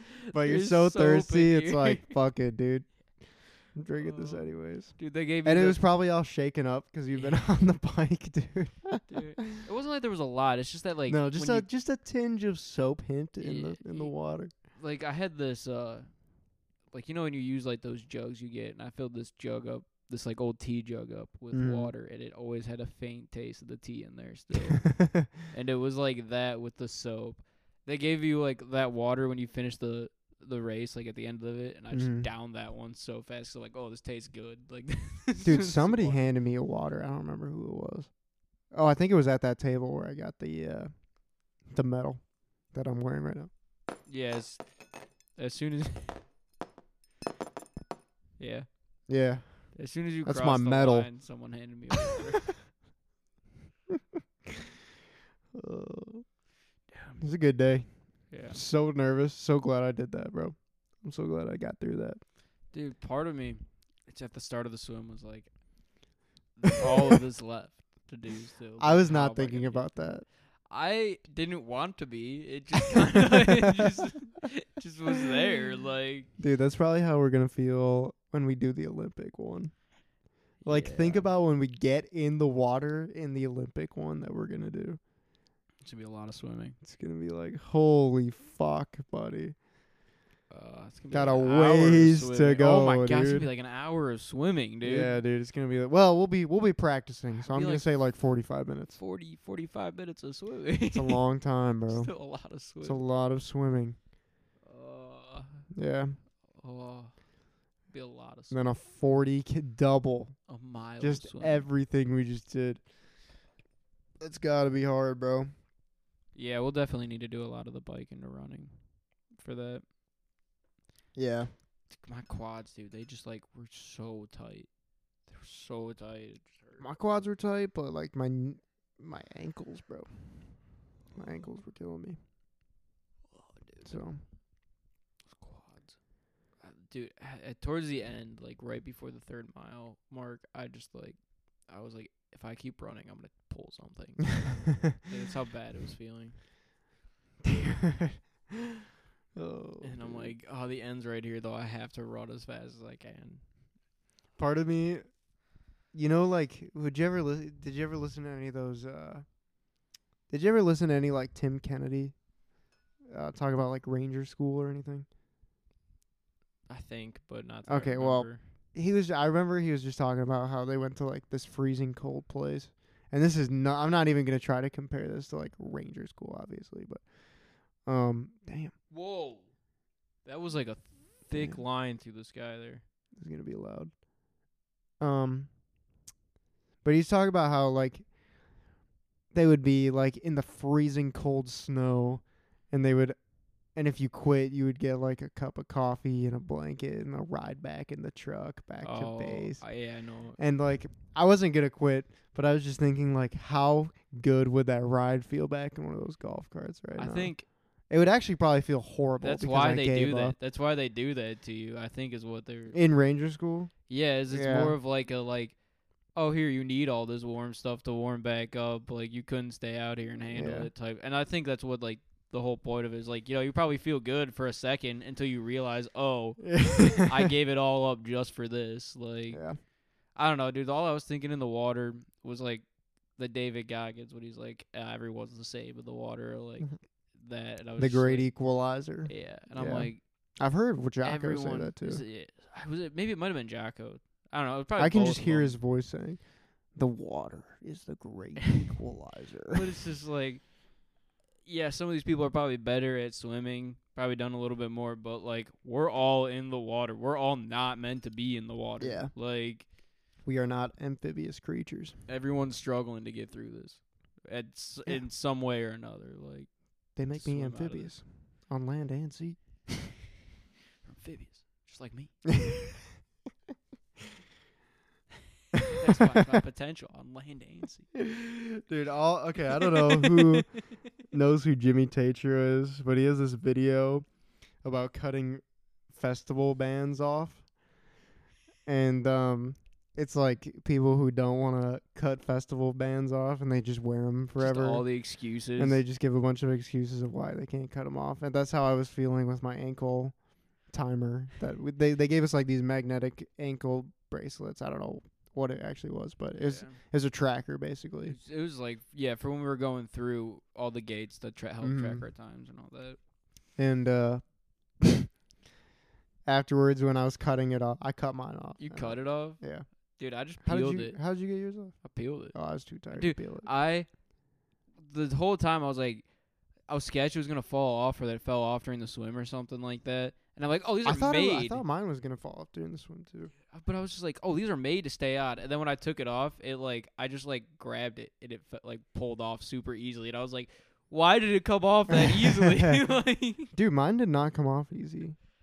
But you're There's so soap in thirsty, it's here. like fuck it, dude. I'm drinking this Oh. anyways. dude, they gave me. And it the- was probably all shaken up because you've been on the bike, dude. dude, it wasn't like there was a lot. It's just that like no, just a when you- just a tinge of soap hint in Yeah, the in the y- water. like I had this uh, like you know when you use like those jugs you get, and I filled this jug up, this like old tea jug up with Mm. water, and it always had a faint taste of the tea in there still. and it was like that with the soap. They gave you like that water when you finished the the race, like at the end of it, and I just Mhm. downed that one so fast. So like, oh, this tastes good. Like, dude, somebody handed me a water. I don't remember who it was. Oh, I think it was at that table where I got the uh the medal that I'm wearing right now. Yes. As soon as Yeah. Yeah. As soon as you That's my crossed the metal. line, someone handed me a quarter. Uh, it was a good day. yeah. So nervous. So glad I did that, bro. I'm so glad I got through that. Dude, part of me, it's at the start of the swim, was like, there's all of this left to do still. I was How am not I gonna thinking do about this? that. I didn't want to be. It just kind of just, just was there. Like, Dude, that's probably how we're gonna feel when we do the Olympic one. Like, think yeah, about when we get in the water in the Olympic one that we're gonna do. It should be a lot of swimming. It's gonna be like, holy fuck, buddy. Uh, it's gonna be Got like a an hour of ways to swimming. Oh my go, gosh, it's gonna dude. be like an hour of swimming, dude. Yeah, dude, it's gonna be like, well, we'll be we'll be practicing, so Be I'm gonna like say like 45 minutes. Forty, forty-five minutes of swimming. It's a long time, bro. Still a lot of It's a swimming. lot of swimming. Uh, Yeah, and oh, be a lot of swimming. then a 40 ki- double. A mile. Just of swimming. everything we just did. That's gotta be hard, bro. Yeah, we'll definitely need to do a lot of the bike and the running for that. Yeah. My quads, dude, they just like were so tight. They were so tight. It just hurt. my quads were tight, but like my kn- my ankles, bro, my ankles were killing me. Oh, dude, So those quads. Uh, Dude, a- at, towards the end, like right before the third mile mark, I just like, I was like, if I keep running, I'm gonna pull something. Like, That's how bad it was feeling. oh, And I'm dude. like, oh, the end's right here, though. I have to run as fast as I can. part of me, you know, like, would you ever listen? Did you ever listen to any of those? uh Did you ever listen to any like Tim Kennedy uh talk about like Ranger School or anything? I think, but not. that I Okay, well, remember. he was I remember he was just talking about how they went to like this freezing cold place. And this is not I'm not even gonna try to compare this to like Ranger School, obviously, but um damn, Whoa. That was like a thick Yeah. line through the sky there. this is gonna be loud. Um But he's talking about how like they would be like in the freezing cold snow and they would and if you quit you would get like a cup of coffee and a blanket and a ride back in the truck back oh, to base. I, yeah, I know. And like I wasn't gonna quit, but I was just thinking like how good would that ride feel back in one of those golf carts right I now? think it would actually probably feel horrible. that's because why I they gave do up. that. That's why they do that to you. I think is what they're. in Ranger School. yeah, is it's Yeah. more of like a like, oh here you need all this warm stuff to warm back up. Like you couldn't stay out here and handle Yeah. it type. And I think that's what like the whole point of it is like you know you probably feel good for a second until you realize oh I gave it all up just for this like. yeah, I don't know, dude. All I was thinking in the water was like the David Goggins when he's like, "Ah, everyone's the same in the water, or, like Mhm. that. And I was the just like- Great Equalizer. yeah. And I'm Yeah. like, I've heard Jocko say everyone. that too. Is it, was it? Maybe it might have been Jocko. I don't know. It was probably I can both just of hear them. his voice saying, "The water is the Great Equalizer." But it's just like, yeah, some of these people are probably better at swimming, probably done a little bit more, but like we're all in the water. We're all not meant to be in the water. Yeah. Like we are not amphibious creatures. everyone's struggling to get through this, at s- Yeah. in some way or another. Like. They make Swim me out of this. amphibious on land and sea. amphibious, just like me. That's my, my potential on land and sea. Dude, all okay. I don't know who knows who Jimmy Tatro is, but he has this video about cutting festival bands off, and um, it's like people who don't want to cut festival bands off, and they just wear them Just forever, all the excuses. and they just give a bunch of excuses of why they can't cut them off, and that's how I was feeling with my ankle timer. That w- they they gave us like these magnetic ankle bracelets. I don't know what it actually was, but it was, Yeah. it was a tracker basically. It's- it was like yeah, for when we were going through all the gates that tra- help track Mhm. our times and all that. And uh afterwards, when I was cutting it off, I cut mine off. You cut it off, Yeah. dude. I just How peeled did you? it. How did you get yours off? I peeled it. Oh, I was too tired Dude, to peel it. I the whole time I was like, I was scared it was gonna fall off or that it fell off during the swim or something like that. And I'm like, oh, these I are thought it, made. I thought mine was gonna fall off during the swim too. But I was just like, oh, these are made to stay on. And then when I took it off, it like I just like grabbed it and it fe- like pulled off super easily. And I was like, why did it come off that easily? like, Dude, mine did not come off easy.